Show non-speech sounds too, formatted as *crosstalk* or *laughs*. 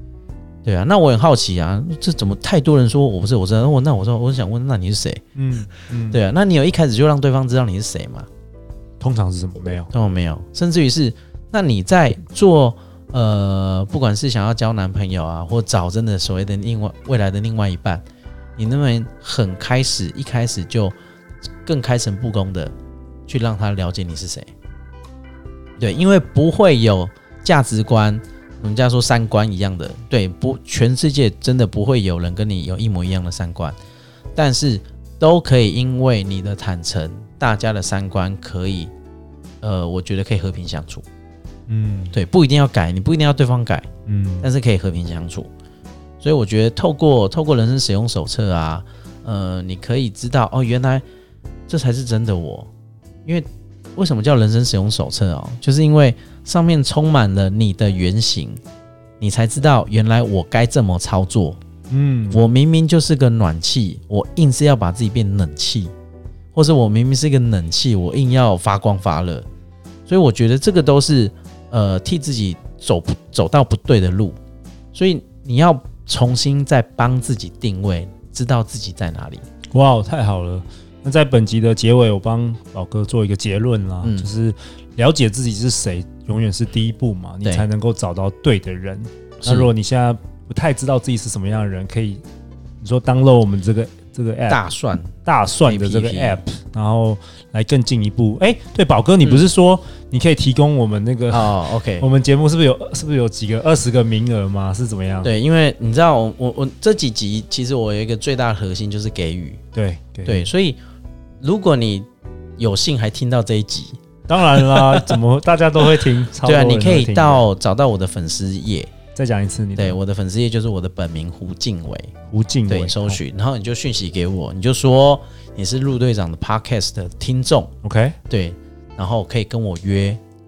对啊，那我很好奇啊，这怎么太多人说我不是我真的？我那我说我想问，那你是谁？嗯嗯，，对啊，那你有一开始就让对方知道你是谁吗？通常是什么没有？那我哦没有，甚至于是，那你在做呃，不管是想要交男朋友啊，或找真的所谓的另外未来的另外一半，你能不能很开始一开始就更开诚布公的去让他了解你是谁？对，因为不会有价值观，人家说三观一样的，对，不，全世界真的不会有人跟你有一模一样的三观，但是都可以因为你的坦诚，大家的三观可以呃，我觉得可以和平相处。嗯对，不一定要改，你不一定要对方改，嗯，但是可以和平相处。所以我觉得透过透过人生使用手册啊，呃，你可以知道哦，原来这才是真的我。因为为什么叫人生使用手册哦？就是因为上面充满了你的原型，你才知道原来我该这么操作。嗯，我明明就是个暖气，我硬是要把自己变冷气，或是我明明是一个冷气，我硬要发光发热。所以我觉得这个都是呃替自己走不走到不对的路，所以你要重新再帮自己定位，知道自己在哪里。哇，太好了！那在本集的结尾，我帮宝哥做一个结论啦，嗯就是了解自己是谁，永远是第一步嘛，你对才能够找到对的人。那是如果你现在不太知道自己是什么样的人，可以你说 download 我们这个这个 app 大蒜大蒜的这个 APP app，然后来更进一步。哎、对，宝哥，你嗯不是说你可以提供我们那个、哦，OK，我们节目是不是有是不是有几个二十个名额吗？是怎么样？对，因为你知道我我我这几集其实我有一个最大的核心就是给予，对对对，所以如果你有幸还听到这一集，当然啦，怎么大家都会听？超 *laughs* 对啊，多你人可会以听的嗯到找到我的粉丝页，再讲一次你的对，我的粉丝页就是我的本名胡静伟，胡静伟对，搜寻，然后你就讯息给我，你就说你是陆队长的 podcast 的听众，哦 OK 对，然后可以跟我约